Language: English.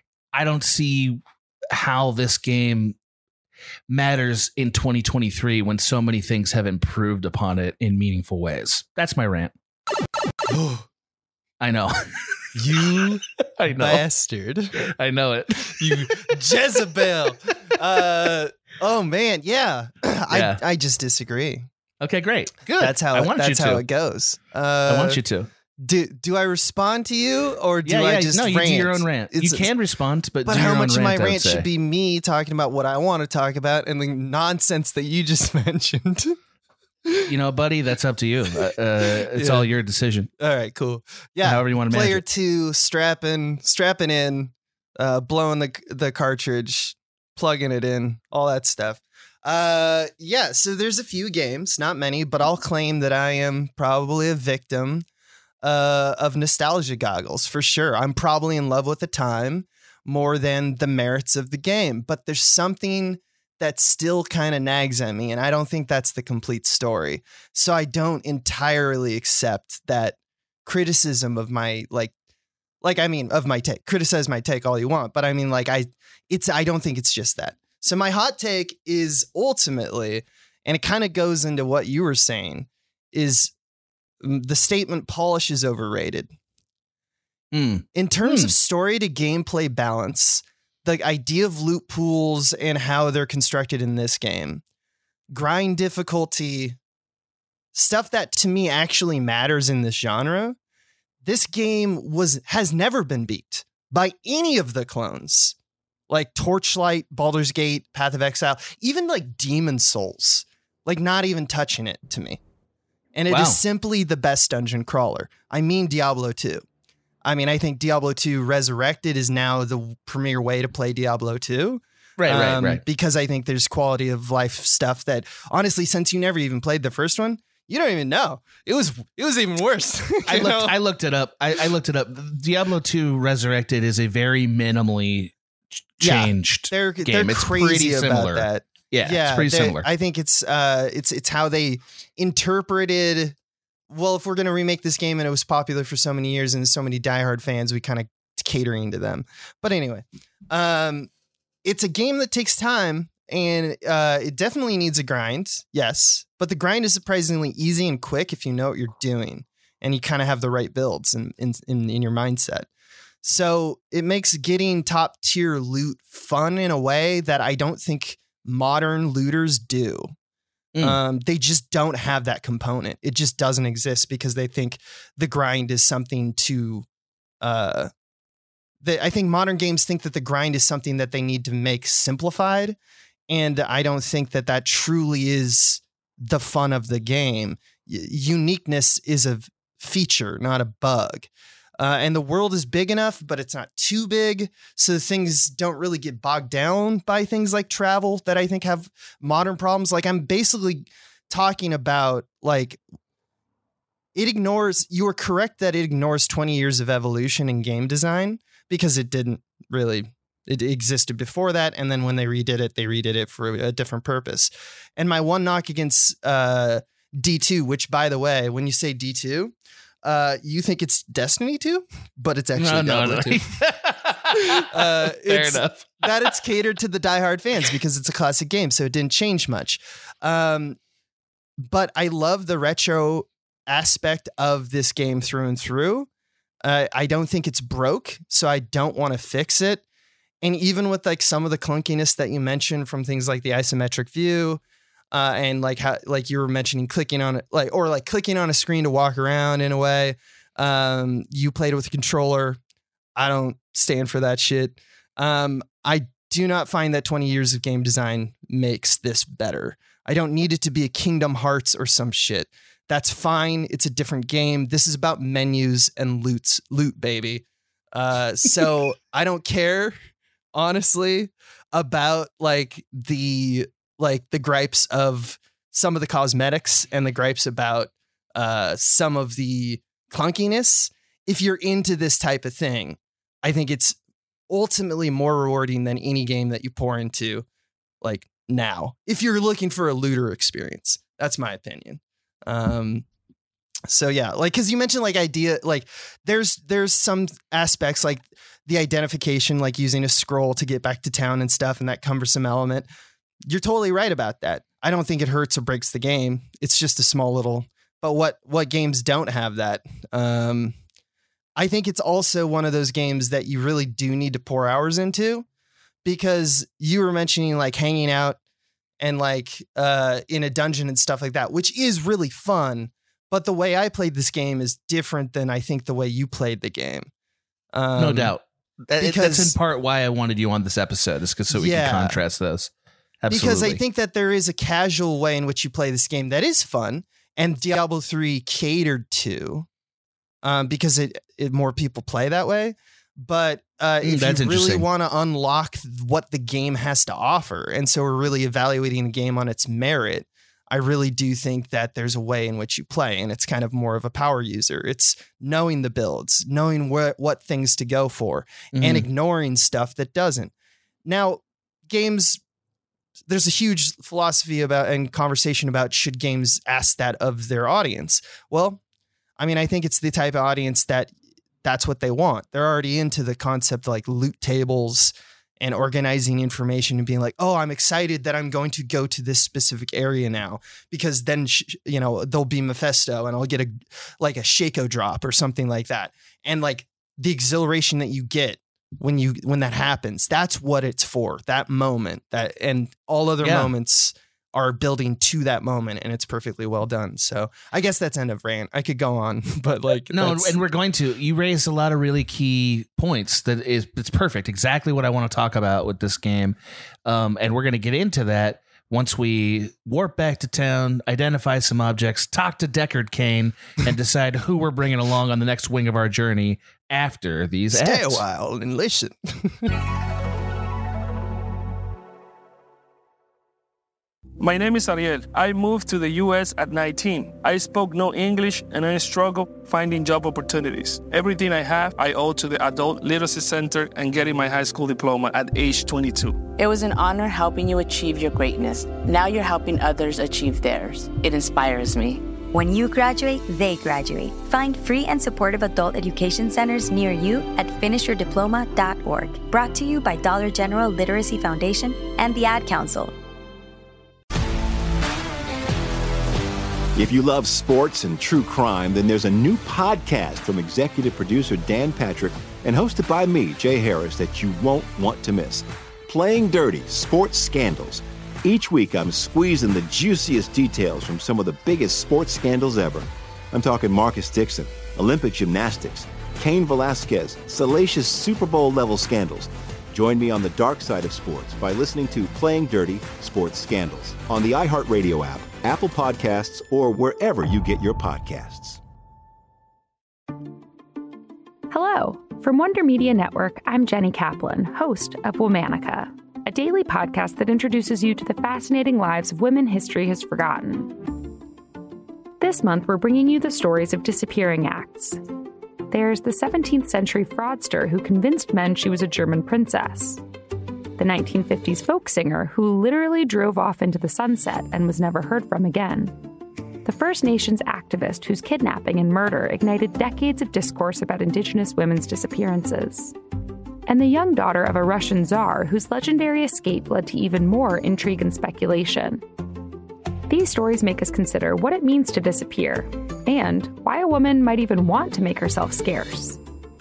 I don't see how this game matters in 2023 when so many things have improved upon it in meaningful ways. That's my rant. I know. You I know. bastard. I know it. You Jezebel. Uh, oh man, yeah. Yeah. I I just disagree. Okay, great. Good. That's how I it, want that's you how to. it goes. Uh, I want you to. Do do I respond to you or do yeah, yeah. I just no, you rant? do your own rant. It's- you can respond, but But how much of my rant, rant should be me talking about what I want to talk about and the nonsense that you just mentioned? You know, buddy, that's up to you. Uh, uh, it's Yeah. all your decision. All right, cool. Yeah, However you want to player two strapping strapping in, uh, blowing the the cartridge, plugging it in, all that stuff. Uh, yeah. So there's a few games, not many, but I'll claim that I am probably a victim uh, of nostalgia goggles for sure. I'm probably in love with the time more than the merits of the game, but there's something that still kind of nags at me, and I don't think that's the complete story. So I don't entirely accept that criticism of my like like I mean of my take. Criticize my take all you want, but I mean like I it's I don't think it's just that. So my hot take is ultimately and it kind of goes into what you were saying is the statement polish is overrated. Mm. In terms Hmm. of story to gameplay balance, the idea of loot pools and how they're constructed in this game, grind difficulty, stuff that to me actually matters in this genre, this game was has never been beat by any of the clones. Like Torchlight, Baldur's Gate, Path of Exile, even like Demon Souls. Like not even touching it to me. And it is Wow. simply the best dungeon crawler. I mean Diablo 2. I mean, I think Diablo 2 Resurrected is now the premier way to play Diablo 2. Right, right, Um, right. Because I think there's quality of life stuff that honestly, since you never even played the first one, you don't even know. It was it was even worse. I looked. know? I looked it up. I, I looked it up. Diablo Two Resurrected is a very minimally ch- Yeah, changed they're game. they're it's crazy pretty similar. about that. Yeah, it's pretty similar. I think it's uh it's it's how they interpreted well, if we're gonna remake this game and it was popular for so many years and so many diehard fans, we kind of catering to them. But anyway, um it's a game that takes time and uh it definitely needs a grind, yes. But the grind is surprisingly easy and quick if you know what you're doing and you kind of have the right builds in, in in in your mindset. So it makes getting top tier loot fun in a way that I don't think modern looters do. Mm. Um, they just don't have that component. It just doesn't exist because they think the grind is something to. Uh, they, I think modern games think that the grind is something that they need to make simplified, and I don't think that that truly is the fun of the game. Y- uniqueness is a feature, not a bug. Uh, and the world is big enough, but it's not too big. So things don't really get bogged down by things like travel that I think have modern problems. Like I'm basically talking about like it ignores you are correct that it ignores 20 years of evolution in game design because it didn't really it existed before that and then when they redid it they redid it for a different purpose and my one knock against uh d2 which by the way when you say d2 uh you think it's destiny 2 but it's actually No, no, Diablo no. 2 uh, Fair it's- enough. that it's catered to the diehard fans because it's a classic game, so it didn't change much. Um, but I love the retro aspect of this game through and through. Uh, I don't think it's broke, so I don't want to fix it. And even with like some of the clunkiness that you mentioned from things like the isometric view, uh, and like how like you were mentioning clicking on it, like or like clicking on a screen to walk around in a way. Um, you played with a controller. I don't stand for that shit. Um, I do not find that 20 years of game design makes this better. I don't need it to be a Kingdom Hearts or some shit. That's fine. It's a different game. This is about menus and loots, loot, baby. Uh, so I don't care, honestly, about like the like the gripes of some of the cosmetics and the gripes about uh, some of the clunkiness. If you're into this type of thing, I think it's ultimately more rewarding than any game that you pour into like now. If you're looking for a looter experience, that's my opinion. Um so yeah, like cuz you mentioned like idea like there's there's some aspects like the identification like using a scroll to get back to town and stuff and that cumbersome element. You're totally right about that. I don't think it hurts or breaks the game. It's just a small little but what what games don't have that? Um I think it's also one of those games that you really do need to pour hours into because you were mentioning like hanging out and like uh in a dungeon and stuff like that, which is really fun. But the way I played this game is different than I think the way you played the game. Um, no doubt. That- that's in part why I wanted you on this episode, is because so we Yeah. can contrast those. Absolutely. Because I think that there is a casual way in which you play this game that is fun, and Diablo 3 catered to, um, because it, it more people play that way. But uh, Mm, if that's you really want to unlock what the game has to offer. And so we're really evaluating the game on its merit. I really do think that there's a way in which you play, and it's kind of more of a power user. It's knowing the builds, knowing what what things to go for, and Mhm. ignoring stuff that doesn't. Now, games there's a huge philosophy about and conversation about should games ask that of their audience. Well, I mean, I think it's the type of audience that that's what they want. They're already into the concept like loot tables and organizing information and being like, "Oh, I'm excited that I'm going to go to this specific area now because then sh- you know there'll be Mephisto and I'll get a like a Shako drop or something like that." And like the exhilaration that you get when you when that happens, that's what it's for. That moment, that and all other Yeah. moments are building to that moment and it's perfectly well done. So I guess that's end of rant. I could go on, but like No, and we're going to. You raised a lot of really key points. That is, it's perfect. Exactly what I want to talk about with this game, um, and we're going to get into that once we warp back to town, identify some objects, talk to Deckard Cain, and decide who we're bringing along on the next wing of our journey after these. stay a while and listen. My name is Ariel. I moved to the US at 19. I spoke no English and I struggled finding job opportunities. Everything I have, I owe to the Adult Literacy Center and getting my high school diploma at age 22. It was an honor helping you achieve your greatness. Now you're helping others achieve theirs. It inspires me. When you graduate, they graduate. Find free and supportive adult education centers near you at finishyourdiploma.org. Brought to you by Dollar General Literacy Foundation and the Ad Council. If you love sports and true crime, then there's a new podcast from executive producer Dan Patrick and hosted by me, Jay Harris, that you won't want to miss. Playing Dirty Sports Scandals. Each week, I'm squeezing the juiciest details from some of the biggest sports scandals ever. I'm talking Marcus Dixon, Olympic gymnastics, Cain Velasquez, salacious Super Bowl level scandals. Join me on the dark side of sports by listening to Playing Dirty Sports Scandals on the iHeartRadio app, Apple Podcasts, or wherever you get your podcasts. Hello. From Wonder Media Network, I'm Jenny Kaplan, host of Womanica, a daily podcast that introduces you to the fascinating lives of women history has forgotten. This month, we're bringing you the stories of disappearing acts. There's the 17th century fraudster who convinced men she was a German princess. The 1950s folk singer who literally drove off into the sunset and was never heard from again. The First Nations activist whose kidnapping and murder ignited decades of discourse about Indigenous women's disappearances. And the young daughter of a Russian czar whose legendary escape led to even more intrigue and speculation. These stories make us consider what it means to disappear and why a woman might even want to make herself scarce.